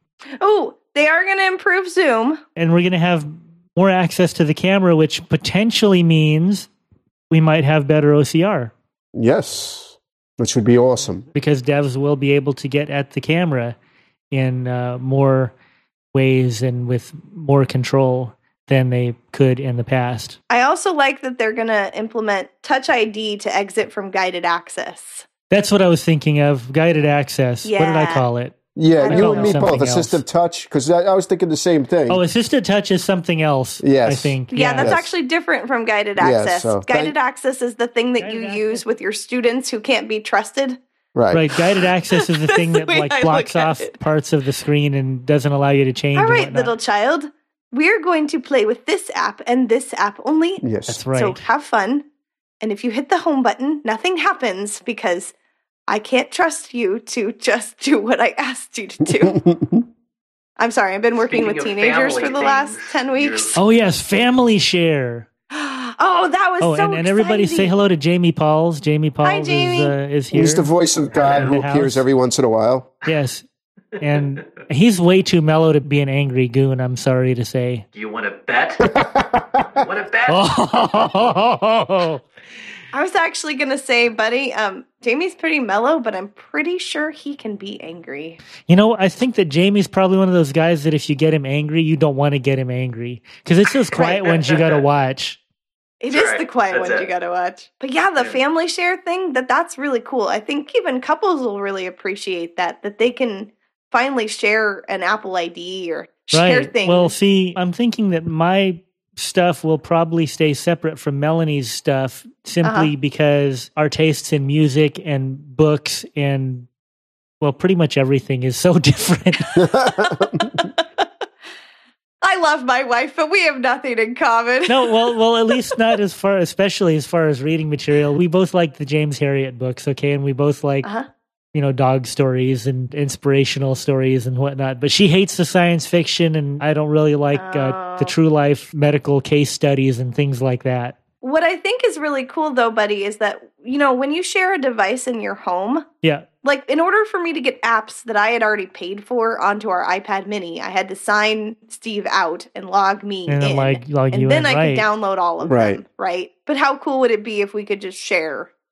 ID. Oh, they are going to improve Zoom. and we're going to have more access to the camera which potentially means we might have better OCR. Yes. Which would be awesome. because devs will be able to get at the camera in uh, more ways and with more control than they could in the past. I also like that they're going to implement Touch ID to exit from guided access. That's what I was thinking of guided access. What did I Yeah. call it? Yeah, I you don't and know. me both. Something else. Assistive touch, because I, I was thinking the same thing. Oh, assisted touch is something else. Yes. I think. Yeah, that's Yes. actually different from guided Yeah, access. so thank- guided access is the thing that Guided you access- use with your students who can't be trusted. right. right. Guided access is the That's thing the that way like I blocks look at off it. parts of the screen and doesn't allow you to change. All and right, whatnot. little child, we're going to play with this app and this app only. Yes. That's right. So have fun. And if you hit the home button, nothing happens because I can't trust you to just do what I asked you to do. I'm sorry, I've been working Speaking with of teenagers for the family last things, 10 weeks. Oh yes, family share. Oh, that was Oh, so and, and everybody say exciting. hello to Jamie Pauls. Jamie Pauls is, Jamie. uh, is here. He's the voice of God In who the appears house. every once in a while. Yes. And he's way too mellow to be an angry goon, I'm sorry to say. Do you want to bet? want to bet? Oh, I was actually going to say, buddy, um, Jamie's pretty mellow, but I'm pretty sure he can be angry. you know, I think that Jamie's probably one of those guys that if you get him angry, you don't want to get him angry because it's those quiet ones you got to watch. It That's is right. the quiet That's ones you it. got to watch. But yeah, the Yeah. family share thing, that that's really cool. I think even couples will really appreciate that that they can finally share an Apple ID or share Right. things. Well, see, I'm thinking that my stuff will probably stay separate from Melanie's stuff simply because our tastes in music and books and, well, pretty much everything is so different. I love my wife, but we have nothing in common. no, well, well, at least not as far, especially as far as reading material. We both like the James Harriet books, okay, and we both like Uh-huh. you know dog stories and inspirational stories and whatnot. But she hates the science fiction, and I don't really like uh, the Oh. true life medical case studies and things like that. What I think is really cool though, buddy, is that you know, when you share a device in your home, Yeah, like in order for me to get apps that I had already paid for onto our iPad mini, I had to sign Steve out and log me and in. then like like you and then in, I right. could download all of Right. them, right? But how cool would it be if we could just share?